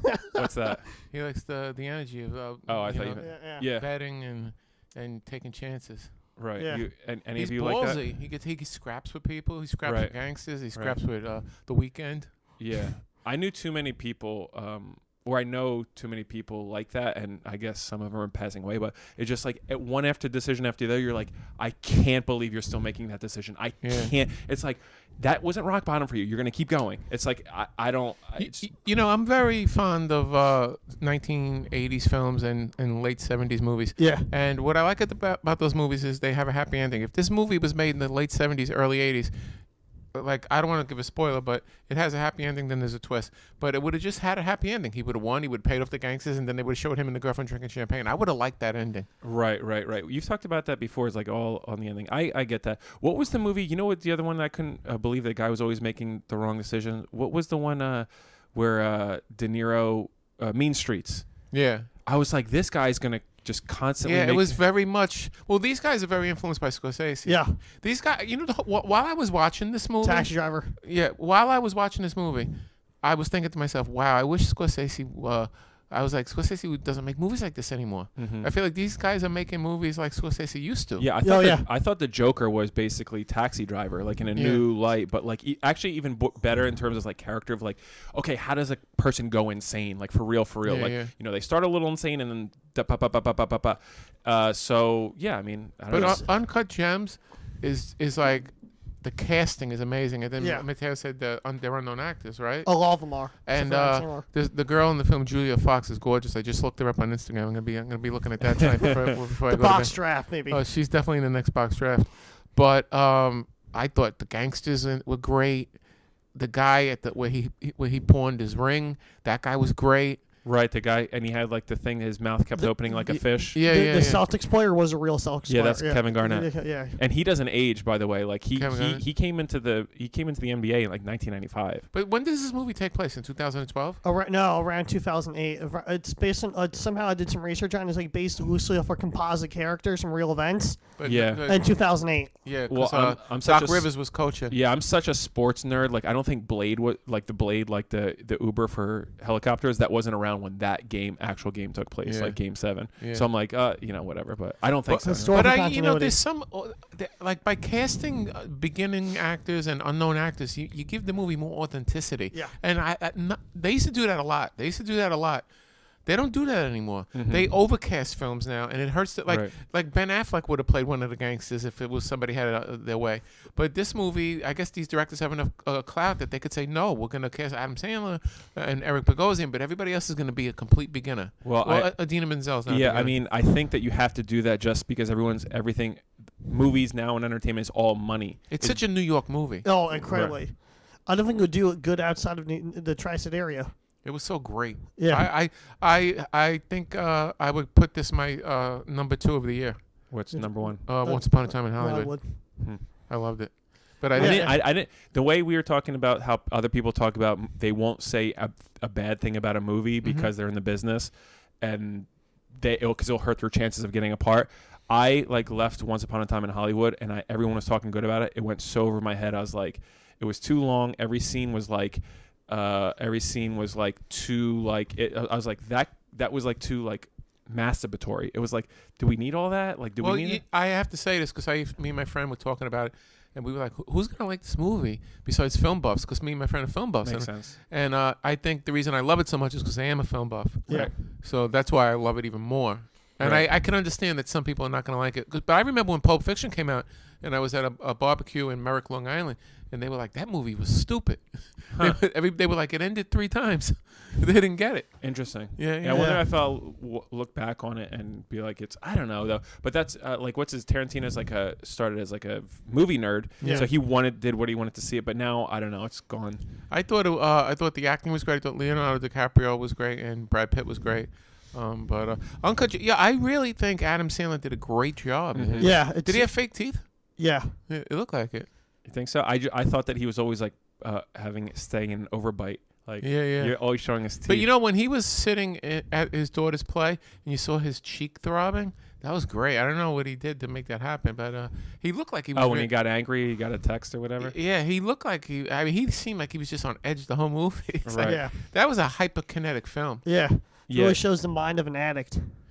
what's that? He likes the the energy of. Uh, Oh, I you thought know, you meant- Yeah. Yeah, betting and and taking chances. right. Yeah. You, and any He's of you ballsy. like that? He gets he scraps with people. He scraps Right. with gangsters. He Right. scraps with uh, the weekend. Yeah, I knew too many people, um, or I know too many people like that, and I guess some of them are passing away. But it's just like at one after decision after the other, you're like, I can't believe you're still making that decision. I Yeah. can't. It's like that wasn't rock bottom for you. You're gonna keep going. It's like I, I don't. I, Y- it's- y- you know, I'm very fond of uh, 1980s films and, and late 70s movies. Yeah. And what I like at the, about, about those movies is they have a happy ending. If this movie was made in the late 70s, early 80s, like I don't want to give a spoiler, but it has a happy ending. Then there's a twist. But it would have just had a happy ending. He would have won. He would have paid off the gangsters, and then they would have showed him and the girlfriend drinking champagne. I would have liked that ending. Right, right, right. You've talked about that before. It's like all on the ending. I, I get that. What was the movie? You know what? The other one I couldn't uh, believe the guy was always making the wrong decision. What was the one uh, where uh, De Niro, uh, Mean Streets? Yeah. I was like, this guy's gonna just constantly. Yeah, it make- was very much. Well, these guys are very influenced by Scorsese. Yeah. These guys, you know, the, wh- while I was watching this movie, Taxi driver. yeah, while I was watching this movie, I was thinking to myself, wow, I wish Scorsese. Uh, I was like, Scorsese doesn't make movies like this anymore. I feel like these guys are making movies like Scorsese used to. Mm-hmm. Yeah, I thought. Oh, the, yeah. I thought the Joker was basically Taxi Driver, like in a Yeah. new light, but like e- actually even bo- better in terms of like character of like, okay, how does a person go insane? Like for real, for real. Yeah, like yeah. you know, they start a little insane and then da- pa pa pa pa pa pa pa. Uh, so yeah, I mean, I But don't know. Un- Uncut Gems is is like the casting is amazing. And then Yeah. Mateo said the, un- they're unknown actors, right? Oh, all of them are. And Except for Adam uh, Sandler. the the girl in the film Julia Fox is gorgeous. I just looked her up on Instagram. I'm gonna be I'm gonna be looking at that tonight before, before I the go to bed. box draft, maybe. Oh, she's definitely in the next box draft. But um, I thought the gangsters in- were great. The guy at the where he where he pawned his ring, that guy was great. Right, the guy, and he had like the thing. His mouth kept opening like a fish. Yeah, the, yeah, the yeah. Celtics player was a real Celtics Yeah, player. that's Kevin Garnett. Yeah, yeah. And he doesn't age, by the way. Like he Kevin he, Garnett. he came into the he came into the NBA in like 1995. But when does this movie take place? In 2012? Around, no, around 2008. Ar- It's based on uh, somehow I did some research on. it. It's like based loosely off a composite character, some real events, But Yeah. the- and 2008. yeah. 'cause, Well, I'm- uh, I'm such Doc a s- Rivers was coaching. Yeah, I'm such a sports nerd. Like I don't think Blade was like the Blade like the the Uber for helicopters that wasn't around when that game actual game took place, Yeah. like Game Seven. Yeah. So I'm like, uh, you know, whatever. But I don't think Well, so. Historical but I, you know, continuity. there's some uh, th- like by casting uh, beginning actors and unknown actors, you, you give the movie more authenticity. Yeah. and I, I no- they used to do that a lot. They used to do that a lot. They don't do that anymore. They overcast films now, and it hurts. That, like Mm-hmm. Right. like Ben Affleck would have played one of the gangsters if it was somebody had it uh, their way. But this movie, I guess these directors have enough uh, clout that they could say no. We're gonna cast Adam Sandler and Eric Bogosian, but everybody else is gonna be a complete beginner. Well, I- A- Adina Menzel's not. a Yeah, I beginner. mean, I think that you have to do that just because everyone's everything. Movies now and entertainment is all money. it's such a New York movie. Oh, incredibly. I don't think it would do it good outside of New- the tri-state area. It was so great. Yeah. I I I, I think uh, I would put this my uh, number two of the year. What's number one? Uh, Once upon a time in Hollywood. Would. I loved it, but I I didn't. didn't. I, I didn't. The way we were talking about how other people talk about, they won't say a, a bad thing about a movie because they're in the business, and they it'll because it'll hurt their chances of getting a part. I like left Once Upon a Time in Hollywood, and I everyone was talking good about it. It went so over my head. I was like, it was too long. Every scene was like, uh, every scene was like too like. It, I I was like that. That was like too like masturbatory. It was like, do we need all that? Like, do well, we need? you- it? I have to say this because I, me and my friend were talking about it, and we were like, "Who- "Who's gonna like this movie besides film buffs?" Because me and my friend are film buffs, Makes and, sense. and uh, I think the reason I love it so much is because I am a film buff. Right. So that's why I love it even more. And Right. I, I can understand that some people are not going to like it. 'Cause- But I remember when Pulp Fiction came out, and I was at a, a barbecue in Merrick, Long Island, and they were like, that movie was stupid. They were- every, they were like, it ended three times. they didn't get it. Interesting. Yeah, I yeah. wonder Yeah. if I'll w- look back on it and be like, it's I don't know though. But that's uh, like what's his Tarantino's like a started as like a v- movie nerd, Yeah. so he wanted did what he wanted to see it. But now I don't know, it's gone. I thought, it- uh, I thought the acting was great. I thought Leonardo DiCaprio was great, and Brad Pitt was great. Um, but uh, Uncut, Ge- yeah, I really think Adam Sandler did a great job. Mm-hmm. man. Yeah, it's, Did he have fake teeth? yeah. Yeah, it looked like it. You think so? I, ju- I thought that he was always like uh, having staying in an overbite. Like Yeah, yeah. you're always showing his teeth. But you know, when he was sitting i- at his daughter's play and you saw his cheek throbbing, that was great. I don't know what he did to make that happen, but uh, he looked like he was. oh, when re- he got angry, he got a text or whatever. Yeah, he looked like he. I mean, he seemed like he was just on edge the whole movie. It's like- Right. Yeah. That was a hyperkinetic film. Yeah. It Yeah. really shows the mind of an addict.